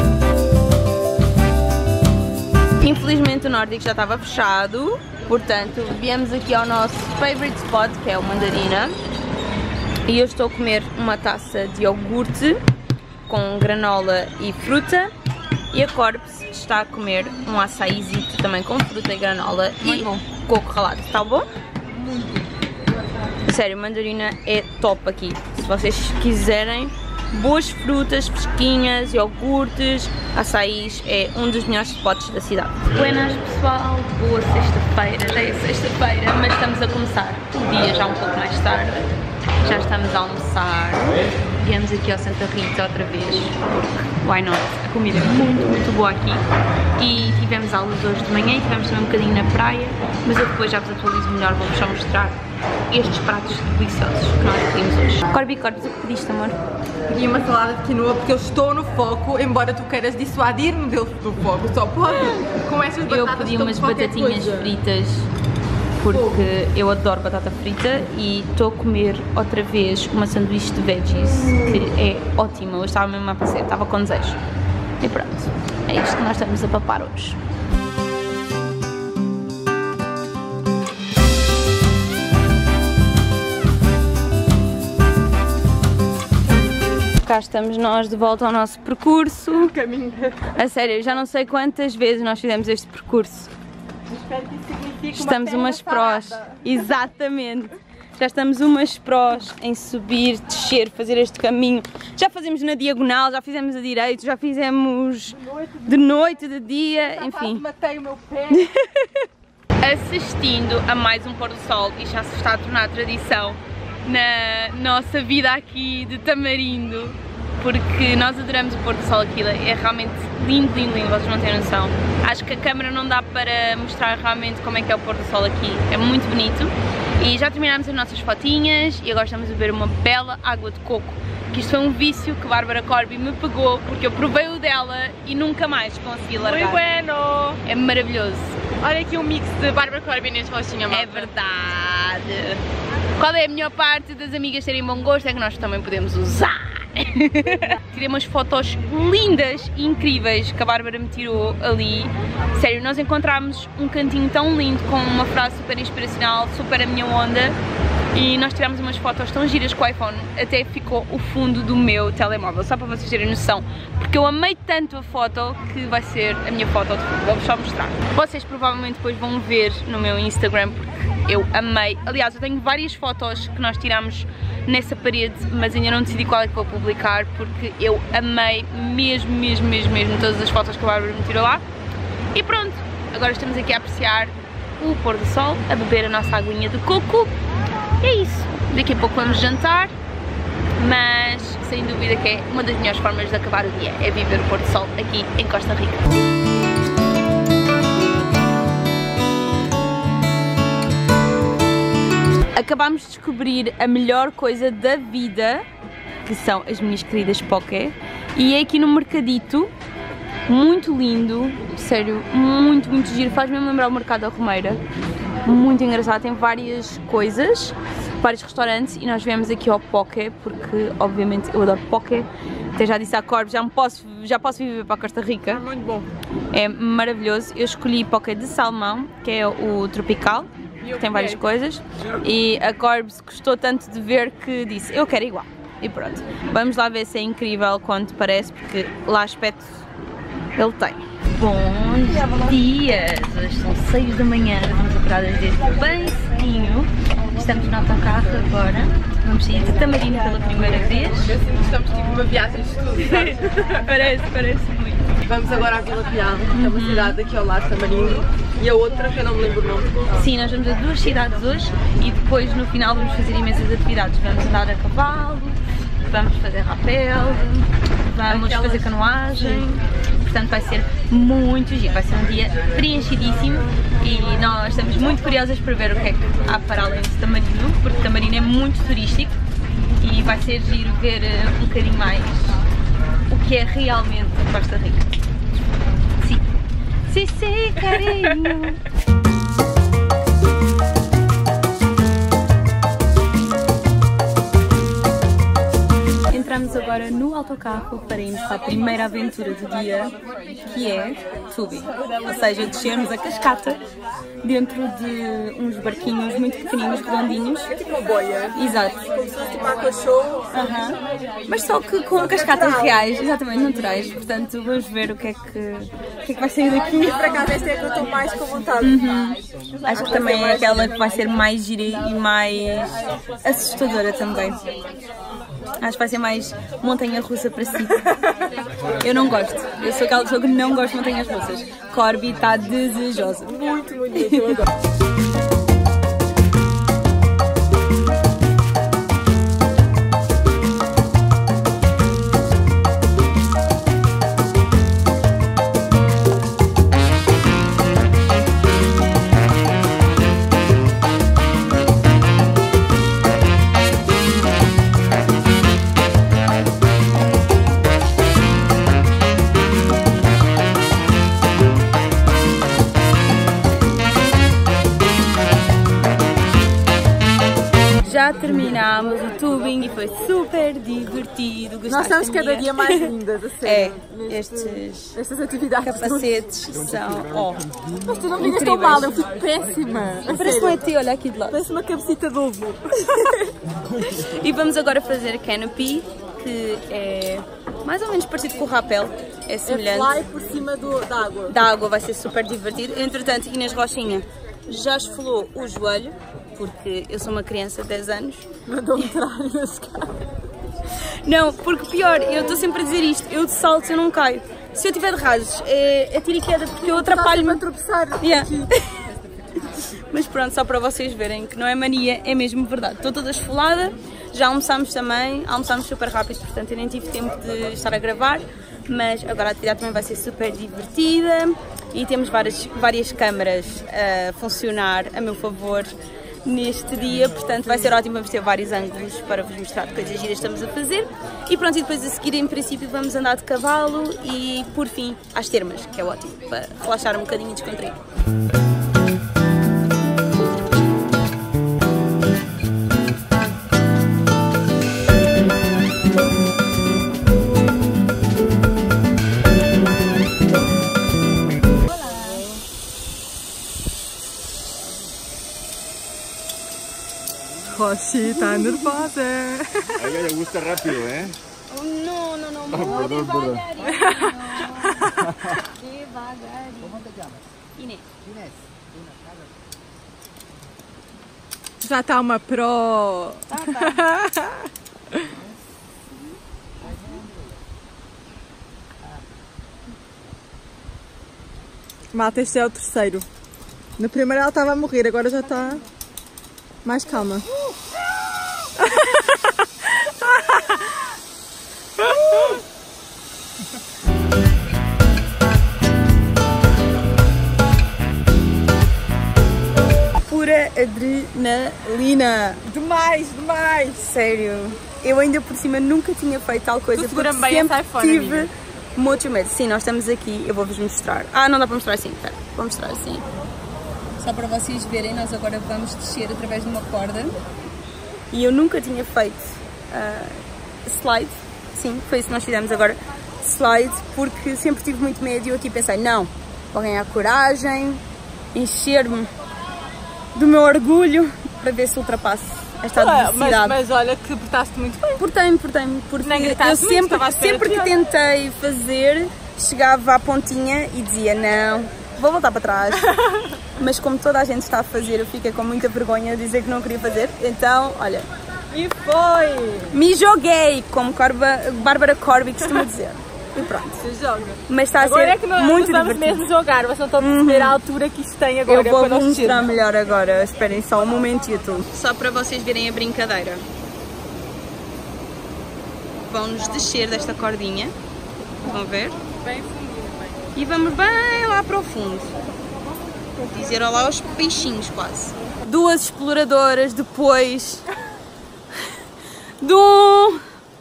Infelizmente o Nórdico já estava fechado, portanto viemos aqui ao nosso favorite spot que é o Mandarina e eu estou a comer uma taça de iogurte com granola e fruta e a Corpse está a comer um açaizito também com fruta e granola Muito e bom. coco ralado. Está bom? Sério, mandarina é top aqui. Se vocês quiserem boas frutas, fresquinhas, iogurtes, açaís, é um dos melhores spots da cidade. Buenas pessoal, boa sexta-feira. Já é sexta-feira, mas estamos a começar o dia já um pouco mais tarde. Já estamos a almoçar. Viemos aqui ao Santa Rita outra vez, porque why not? A comida é muito, muito boa aqui. E tivemos aulas hoje de manhã e tivemos também um bocadinho na praia, mas eu depois já vos atualizo melhor, vou-vos só mostrar estes pratos deliciosos que nós pedimos hoje. Corby, Corby, o que pediste, amor? E uma salada de quinoa porque eu estou no foco, embora tu queiras dissuadir-me do foco, só pode. Com estas batatas Eu pedi umas batatinhas coisa. fritas porque eu adoro batata frita e estou a comer outra vez uma sanduíche de veggies que é ótima, eu estava mesmo a aparecer, estava com desejo. E pronto, é isto que nós estamos a papar hoje. Cá estamos nós de volta ao nosso percurso. Caminho. A sério, já não sei quantas vezes nós fizemos este percurso. Espero que isso signifique Estamos uma umas prós. Exatamente. Já estamos umas prós em subir, descer, fazer este caminho. Já fazemos na diagonal, já fizemos a direito, já fizemos de noite, de dia, Quase enfim. matei o meu pé. Assistindo a mais um pôr do sol e já se está a tornar tradição na nossa vida aqui de Tamarindo, porque nós adoramos o pôr do sol aqui, é realmente lindo, lindo, lindo, vocês não têm noção. Acho que a câmera não dá para mostrar realmente como é que é o pôr do sol aqui, é muito bonito. E já terminámos as nossas fotinhas e agora estamos a beber uma bela água de coco, que isto foi um vício que Bárbara Corby me pegou, porque eu provei o dela e nunca mais consegui Muito largar. bueno! É maravilhoso. Olha aqui um mix de Bárbara Corbin e Inês Rochinha, É malta. verdade. Qual é a melhor parte das amigas terem bom gosto? É que nós também podemos usar. Tirei umas fotos lindas e incríveis que a Bárbara me tirou ali. Sério, nós encontramos um cantinho tão lindo com uma frase super inspiracional, super a minha onda. E nós tirámos umas fotos tão giras com o iPhone, até ficou o fundo do meu telemóvel, só para vocês terem noção. Porque eu amei tanto a foto que vai ser a minha foto de fundo, vou-vos só mostrar. Vocês provavelmente depois vão ver no meu Instagram, porque eu amei. Aliás, eu tenho várias fotos que nós tiramos nessa parede, mas ainda não decidi qual é que vou publicar, porque eu amei mesmo, mesmo, mesmo, mesmo todas as fotos que a Bárbara me tirou lá. E pronto, agora estamos aqui a apreciar o pôr do sol, a beber a nossa aguinha de coco. E é isso. Daqui a pouco vamos jantar, mas sem dúvida que é uma das melhores formas de acabar o dia, é viver o pôr do sol aqui em Costa Rica. Acabámos de descobrir a melhor coisa da vida, que são as minhas queridas poké, e é aqui no mercadito, muito lindo, sério, muito, muito giro, faz mesmo lembrar o mercado da Romeira, muito engraçado, tem várias coisas, vários restaurantes e nós viemos aqui ao Poké, porque obviamente eu adoro Poké. Até já disse à Corb, já, posso, já posso viver para a Costa Rica. É muito bom. É maravilhoso. Eu escolhi Poké de salmão, que é o tropical, que tem várias coisas. E a Corbs gostou tanto de ver que disse, eu quero igual. E pronto. Vamos lá ver se é incrível quanto parece, porque lá aspecto ele tem. Bons dias! Hoje são 6 da manhã, estamos acordadas desde bem cedinho. Estamos no autocarro agora. Vamos sair de Tamarino pela primeira vez. Estamos tipo uma viagem de estudo. parece, parece muito. Vamos agora à Vila Real, que é uma cidade aqui ao lado de Tamarindo. E a outra, que eu não me lembro o nome. Sim, nós vamos a duas cidades hoje e depois no final vamos fazer imensas atividades. Vamos andar a cavalo, vamos fazer rapel, vamos Aquelas- fazer canoagem. Portanto, vai ser muito giro, vai ser um dia preenchidíssimo e nós estamos muito curiosas para ver o que é que há para além de Tamarino, porque Tamarino é muito turístico e vai ser giro ver eh, um bocadinho mais o que é realmente Costa Rica. Sim. Sim, sim, carinho. Entramos agora no autocarro para irmos para a primeira aventura do dia, que é tubing. Ou seja, descermos a cascata dentro de uns barquinhos muito pequeninos, redondinhos. Tipo uma boia. Exato. Tipo aqua show. Aham. Mas só que com cascatas reais, exatamente naturais. Portanto, vamos ver o que é que, o que, é que vai sair daqui. Por acaso esta é que eu estou mais com vontade. Acho que também é aquela que vai ser mais gira e mais assustadora também. Acho que vai ser mais montanha russa para si. Eu não gosto. Eu sou aquela pessoa que não gosta de montanhas russas. Corby está desejosa. Muito bonito, eu adoro. Terminámos o tubing e foi super divertido. Nós estamos cada dia mais lindas, a É, sério. neste- estes Estas atividades. capacetes são. Oh, Mas tu não me tão mal, eu fico péssima. Parece um. ET, olha aqui de lado. Parece uma cabecita de ovo. E vamos agora fazer canopy, que é mais ou menos parecido com o rapel, é É semelhante. fly por cima do, da água. Da água vai ser super divertido. Entretanto, Inês Rochinha já esfolou o joelho, porque eu sou uma criança de 10 anos. Mandou-me entrar nas caras. Não, porque pior, eu estou sempre a dizer isto, eu de saltos eu não caio. Se eu tiver de rasos, é, é tiro e queda, porque eu atrapalho-me. a tropeçar. Yeah. Mas pronto, só para vocês verem que não é mania, é mesmo verdade. Estou toda esfolada, já almoçámos também, almoçámos super rápido, portanto eu nem tive tempo de estar a gravar. Mas agora a atividade também vai ser super divertida e temos várias, várias câmaras a funcionar a meu favor neste dia, portanto vai ser ótimo, vamos ter vários ângulos para vos mostrar que coisas giras estamos a fazer. E pronto, e depois a seguir em princípio vamos andar de cavalo e por fim às termas, que é ótimo, para relaxar um bocadinho e descontrair. Roshi está nervosa. A ella le gusta rápido, ¿eh? No, no, no, Ah, perdón, perdón. Devagarinho. Como te chama? Inês. Já está uma pro. Malta, este é o terceiro. Na primeira ela estava a morrer, agora já está mais calma. Pura adrenalina. Demais, demais! Sério. Eu ainda por cima nunca tinha feito tal coisa. Tu segura porque bem sempre iPhone, tive amiga. muito medo. Sim, nós estamos aqui, eu vou-vos mostrar. Ah, não dá para mostrar assim, espera. Vou mostrar assim. Só para vocês verem, nós agora vamos descer através de uma corda. E eu nunca tinha feito ah, slide, sim, foi isso que nós fizemos agora, slide, porque sempre tive muito medo e eu aqui pensei, não, vou ganhar coragem, encher-me do meu orgulho para ver se ultrapasso esta Ah, mas, adversidade. mas olha que portaste muito bem. Portei-me, portei-me, porque Nem eu gritaste muito, sempre, sempre que tentei fazer, chegava à pontinha e dizia não, vou voltar para trás. Mas como toda a gente está a fazer, eu fiquei com muita vergonha de dizer que não queria fazer. Então, olha, E foi! me joguei, como Corba, Bárbara Corby costuma dizer. E pronto. Se joga. Mas está a Agora ser é que nós muito vamos divertido. mesmo jogar, vocês não estão a perceber a altura que isto tem agora Eu vou vos mostrar melhor agora. Esperem só um momentito. Só para vocês verem a brincadeira. Vão-nos descer desta cordinha. Vão ver? Bem fundido, bem. E vamos bem lá para o fundo. Dizer olá aos peixinhos quase. Duas exploradoras depois de um...